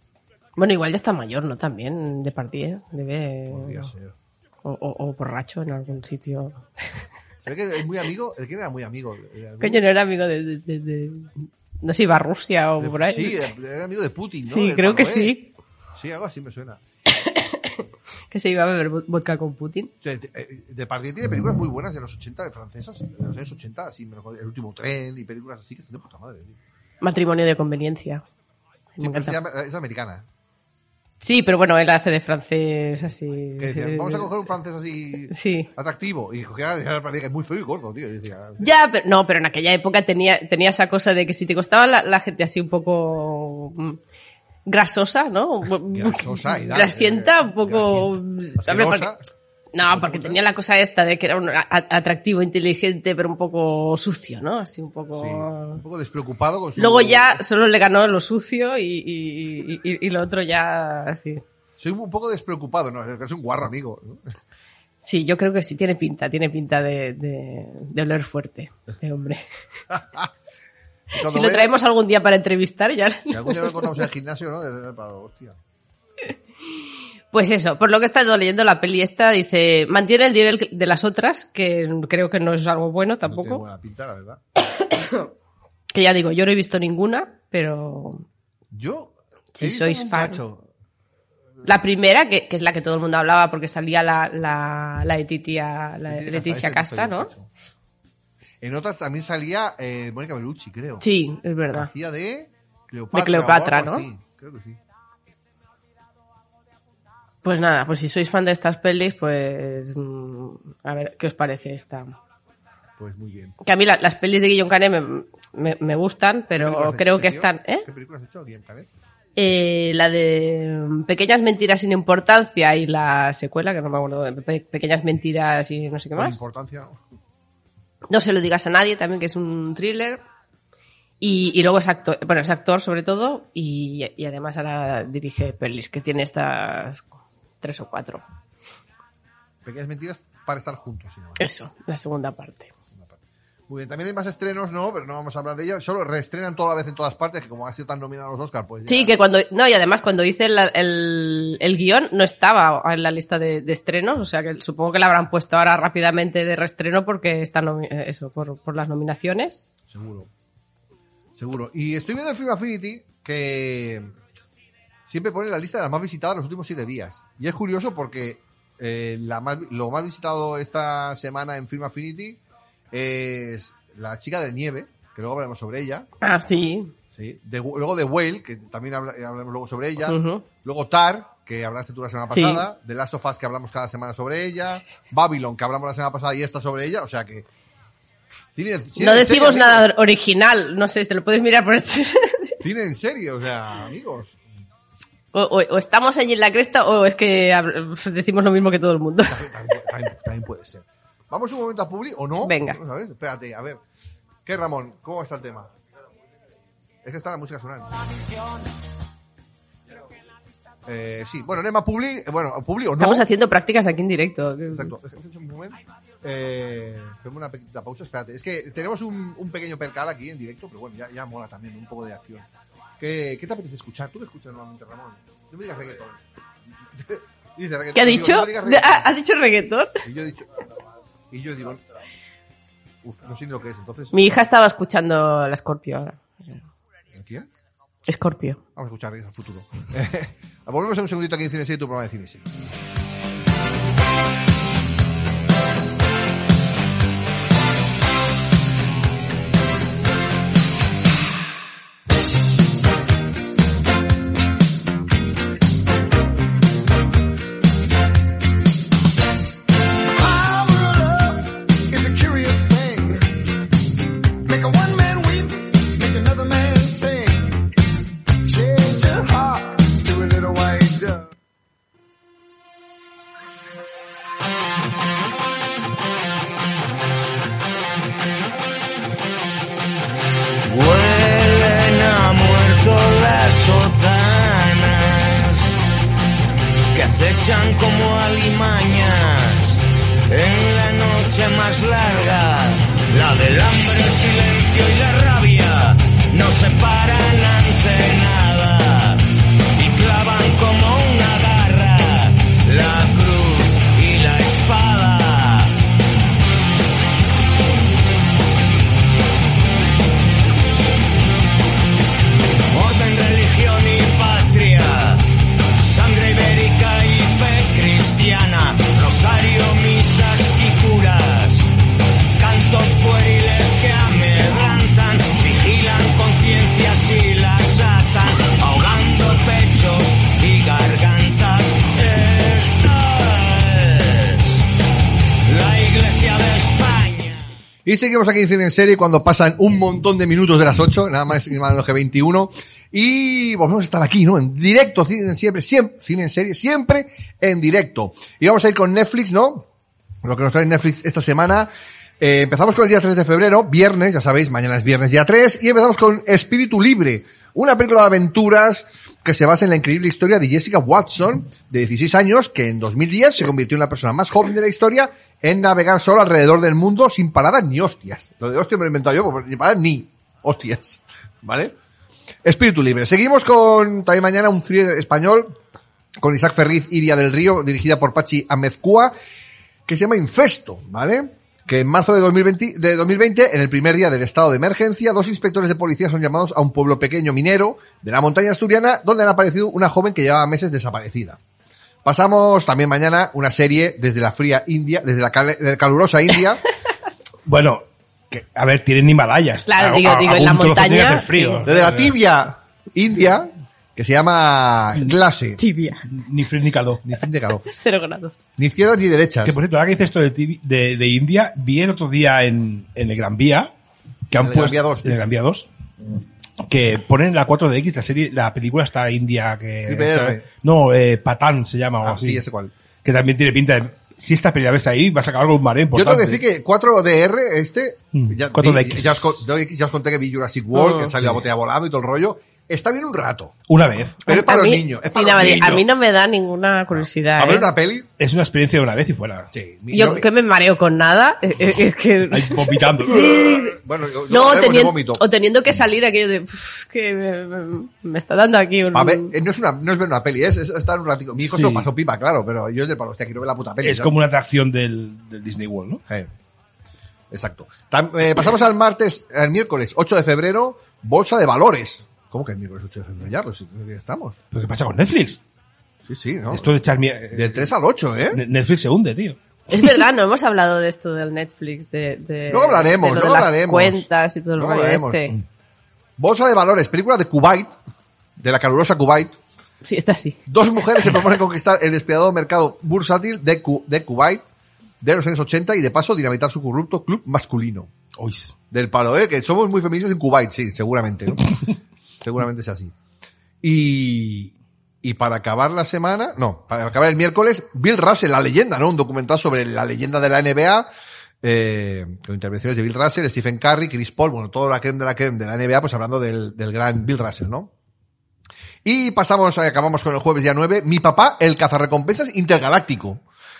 Bueno, igual ya está mayor, ¿no? También, de partida. Debe. Podría ser. O, o- o borracho en algún sitio. Se ve que es muy amigo, es que era muy amigo. de algún- Coño, no era amigo de. de- de- de- No sé, iba a Rusia o de- por ahí. Sí, eh. era amigo de Putin, ¿no? Sí, Del creo que Panoé. sí. Sí, algo así me suena. Que se iba a beber vo- vodka con Putin. De, de, de Pardier tiene películas muy buenas de los 80, de francesas, de los años 80, así, menos con El último tren y películas así que están de puta madre. tío. Matrimonio de conveniencia. Me Sí, pero encanta. es, ya- es americana. Sí, pero bueno, él hace de francés así. Que sí, decían, de- vamos a de- coger un francés así Sí. atractivo. Y cogía a Gerard Depardieu, que es muy feo y gordo, tío. y decía, Ya, pero no, pero en aquella época tenía, tenía esa cosa de que si te costaba la, la gente así un poco mm, grasosa, ¿no? Grasosa y dale, Grasienta, eh, un poco. grasienta. Hombre, porque- Asquerosa. no, porque tenía la cosa esta de que era un a- atractivo, inteligente, pero un poco sucio, ¿no? Así un poco. sí, un poco despreocupado con su. Luego ya solo le ganó lo sucio y, y- y- y- y lo otro ya así. Soy un poco despreocupado, ¿no? Es un guarro, amigo. ¿no? Sí, yo creo que sí, tiene pinta, tiene pinta de, de, de oler fuerte este hombre. Y cuando Si lo ve- traemos algún día para entrevistar, ya Si algún día lo encontramos en el gimnasio, ¿no? De- de- para- hostia. Pues eso, por lo que he estado leyendo la peli esta, dice, mantiene el nivel de las otras, que creo que no es algo bueno No tiene tampoco. buena pinta, la verdad. Que ya digo, yo no he visto ninguna, pero Yo. Si he visto sois un fan. cacho. la primera, que, que es la que todo el mundo hablaba porque salía la, la, la Letitia, la Tiene Leticia casta, Casta, Eh, ese ¿no? visto yo un cacho. En otras también salía eh, Mónica Bellucci, creo. Ah, Sí, es verdad. Hacía de Cleopatra. De Cleopatra, o algo ¿no? así, Creo que sí. Pues nada, pues si sois fan de estas pelis, pues mm, a ver qué os parece esta. Pues muy bien. Que a mí la- las pelis de Guillaume Canet me, me- me gustan, ¿Qué películas pero has creo hecho, que tío? están... ¿eh? ¿Qué películas has hecho aquí en Canet? eh, la de Pequeñas Mentiras sin Importancia y la secuela, que no me acuerdo, Pe- Pequeñas Mentiras y no sé qué Con más. importancia. No se lo digas a nadie también, que es un thriller. Y, y luego es actor, bueno, es actor sobre todo, y, y además ahora dirige pelis, que tiene estas tres o cuatro. Pequeñas mentiras para estar juntos. sin embargo. Eso, la segunda parte. Muy bien, también hay más estrenos, ¿no? Pero no vamos a hablar de ellos. Solo reestrenan toda la vez en todas partes, que como han sido tan nominados los Oscar, pues. ya- Sí, que cuando. No, y además cuando hice el, el, el guión no estaba en la lista de, de estrenos, o sea que supongo que la habrán puesto ahora rápidamente de reestreno porque está nomi- eh, eso, por, por las nominaciones. Seguro. Seguro. Y estoy viendo en Film Affinity que siempre pone la lista de las más visitadas los últimos siete días. Y es curioso porque eh, la más- lo más visitado esta semana en Film Affinity es La chica de nieve, que luego hablaremos sobre ella. Ah, sí. ¿sí? De- luego de Whale, que también habla- eh, hablaremos luego sobre ella. Ujú. Luego Tar, que hablaste tú la semana Sí. pasada. The Last of Us, que hablamos cada semana sobre ella. Babylon, que hablamos la semana pasada y esta sobre ella. O sea que... cine- cine No de serie, decimos amigos. nada original, no sé, te lo puedes mirar por este. Cine en serio, o sea, amigos. O, o- o estamos allí en la cresta o es que hab- decimos lo mismo que todo el mundo. También, también- también puede ser. Vamos un momento a Publi o no. Venga. Vamos a ver, espérate, a ver. ¿Qué, Ramón? ¿Cómo está el tema? Es que está la música sonando. Eh, sí, bueno, Nema Publi, eh, bueno, Publi o no. Estamos haciendo prácticas aquí en directo. Exacto. Es- es un momento. Eh, hacemos una pequeña pausa, espérate. Es que tenemos un, un pequeño percal aquí en directo, pero bueno, ya, ya mola también un poco de acción. ¿Qué, qué te apetece escuchar? ¿Tú que escuchas normalmente, Ramón? No me digas reggaetón. Dice reggaetón, ¿Qué ha digo, dicho? Ah, no me digas reggaetón. ¿Ha, ha dicho reggaetón? Y yo he dicho. Y yo digo. Uf, no sé ni lo que es. Entonces. Mi hija estaba escuchando la Scorpio ahora. ¿Quién? Scorpio. Vamos a escuchar el futuro. Volvemos en un segundito aquí en Cine 6, tu programa de Cine 6. Power of love is a curious thing. Make a one man weep, make another man sing. Change your heart to a little white dove. Huelen a muerto las sotanas que acechan como alimañas en la noche más larga. La del hambre, el silencio y la rabia no se paran ante nada y clavan como una garra la cruz y la espada. Orden, religión y patria, sangre ibérica y fe cristiana, rosario, misas y curas, cantos pueriles que amedrantan, vigilan conciencias y las atan, ahogando pechos y gargantas. Esta es la iglesia de España. Y seguimos aquí en Cine en Serie cuando pasan un montón de minutos de las 8, nada más y nada menos que 21. Y volvemos a estar aquí, ¿no? En directo, Cine en Siempre, siempre, Cine en Serie, siempre en directo. Y vamos a ir con Netflix, ¿no? Lo que nos trae Netflix esta semana. Eh, empezamos con el día 3 de febrero, viernes, ya sabéis, mañana es viernes día 3, y empezamos con Espíritu Libre, una película de aventuras que se basa en la increíble historia de Jessica Watson, de 16 años, que en 2010 se convirtió en la persona más joven de la historia en navegar sola alrededor del mundo sin paradas ni hostias. Lo de hostia me lo he inventado yo, porque sin paradas ni hostias, ¿vale? Espíritu Libre. Seguimos con también mañana un thriller español con Isaac Ferriz Iria del Río, dirigida por Pachi Amezcua, que se llama Infesto, ¿vale? Que en marzo de 2020, de 2020, en el primer día del estado de emergencia, dos inspectores de policía son llamados a un pueblo pequeño minero de la montaña asturiana donde han aparecido una joven que llevaba meses desaparecida. Pasamos también mañana una serie desde la fría India, desde la cal- la calurosa India, Bueno, que, a ver, tienen Himalayas. Claro, A- digo- a- digo, algún en la trozo montaña, tiene que hacer frío. desde la tibia India, que se llama Clase. Tibia. Ni frío ni calor. Ni fin de calor. Cero grados. Ni izquierdas ni derechas. Que por cierto, ahora que dices esto de, TV de, de India, vi el otro día en, en el Gran Vía que han el Gran puesto Vía Mm. 2. en el Gran Vía 2, que ponen la 4DX, la serie, la película está india que... Triple R. está- no, eh, Patán se llama o Ah, así. sí, ese cual. Que también tiene pinta de... Si esta película ves ahí, vas a acabar con un mareo Yo importante. tengo que decir que 4DR, este, Mm, ya, 4DX. vi- ya os, con- yo ya os conté que vi Jurassic World, Ah, que salió la botella volando y todo el rollo. Está bien un rato, Una vez. pero es para a los mí, niños. Es sí, para nada, los a niños. mí no me da ninguna curiosidad. A ver ¿eh? una peli. Es una experiencia de una vez y fuera. Sí, Yo que me mareo con nada. eh, eh, es que... Ahí vomitando. Sí. Bueno, yo, yo No, hago de tenien- vómito. o teniendo que salir aquello de "Uf, que me, me- me está dando aquí un Pa' ver- eh, no, es una, no es ver una peli, es, es estar un ratito. Mi hijo Sí. se lo pasó pipa, claro, pero yo es de palo, hostia, quiero ver la puta peli. Es ¿sabes? como una atracción del, del Disney World, ¿no? Eh, Exacto. Tam- eh, pasamos al martes, al miércoles 8 de febrero, bolsa de valores. ¿Cómo que el miércoles 8 de febrero? Ya, pues, ya estamos. ¿Pero qué pasa con Netflix? Sí, sí, ¿no? Esto de echar mi- Ah. Del 3 al 8, ¿eh? Ne- Netflix se hunde, tío. Es verdad, no hemos hablado de esto del Netflix, de, de, Luego hablaremos, de, lo luego de las hablaremos. cuentas y todo el Luego rollo hablaremos. este. Bolsa de valores, película de Kuwait, de la calurosa Kuwait. Sí, está así. Dos mujeres se proponen conquistar el despiadado mercado bursátil de, Ku- de Kuwait de los años 80 y de paso dinamitar su corrupto club masculino. Ois. Del palo, ¿eh? Que somos muy feministas en Kuwait, sí, seguramente, ¿no? seguramente sea así. Y, y para acabar la semana, no, para acabar el miércoles, Bill Russell, la leyenda, ¿no? Un documental sobre la leyenda de la NBA, eh, con intervenciones de Bill Russell, Stephen Curry, Chris Paul, bueno, toda la creme de la creme de la NBA, pues hablando del, del gran Bill Russell, ¿no? Y pasamos, eh, acabamos con el jueves día 9, Mi papá, el cazarrecompensas intergaláctico